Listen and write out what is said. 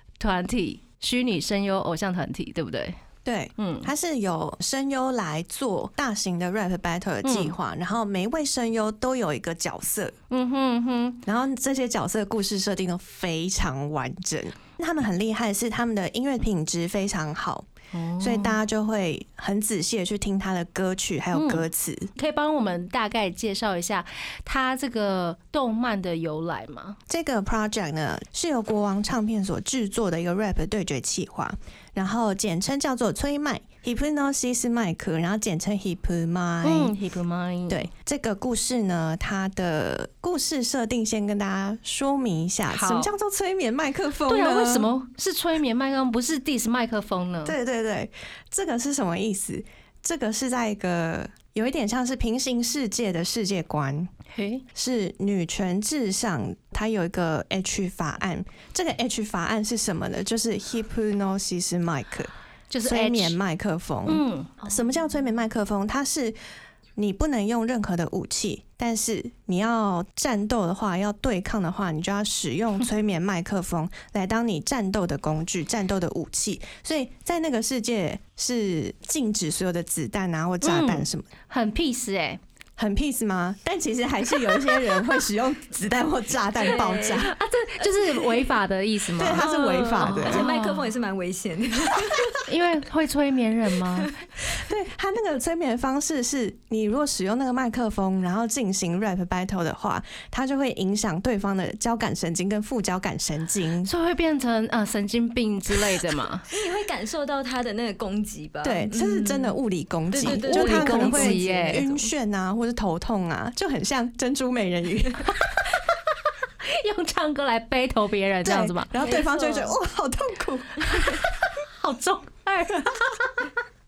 团体，虚拟声优偶像团体，对不对？对，嗯，他是有声优来做大型的 rap battle 的计划，然后每一位声优都有一个角色，嗯哼嗯哼，然后这些角色的故事设定都非常完整。他们很厉害，是他们的音乐品质非常好，所以大家就会很仔细的去听他的歌曲还有歌词。可以帮我们大概介绍一下他这个动漫的由来吗？这个 project 呢是由国王唱片所制作的一个 rap 对决企划，然后简称叫做催麦 （Hypnosis Mike），然后简称 Hip 麦。嗯，Hip Mind，，对这个故事呢，它的故事设定先跟大家说明一下，好什么叫做催眠麦克风呢？对啊，为什？么是催眠麦克风，不是 diss 麦克风呢？ 对对对，这个是什么意思？这个是在一个有一点像是平行世界的世界观，嘿，是女权至上，它有一个 H 法案。这个 H 法案是什么呢？就是 hypnosis mic，就是催眠 H 麦克风。嗯，什么叫催眠麦克风？它是你不能用任何的武器，但是你要战斗的话，要对抗的话，你就要使用催眠麦克风来当你战斗的工具、战斗的武器。所以在那个世界是禁止所有的子弹啊或炸弹嗯什么的。很 peace 哎、很 peace 吗？但其实还是有一些人会使用子弹或炸弹爆炸，嗯啊就是违法的意思吗对，？啊它是违法而且的。麦克风也是蛮危险的， 因为会催眠人吗？对，它那个催眠方式是，你如果使用那个麦克风，然后进行 rap battle 的话，它就会影响对方的交感神经跟副交感神嗯经。所以会变成啊、呃神经病之类的嘛？你会感受到他的那个攻击吧？对，这是真的物理攻击，嗯对对对就物它理可能攻会击耶晕眩啊，或者头痛啊，就很像珍珠美人鱼 用唱歌来 battle 别人这样子嘛对？然后对方就会觉得没错啊哇，好痛苦。好中二。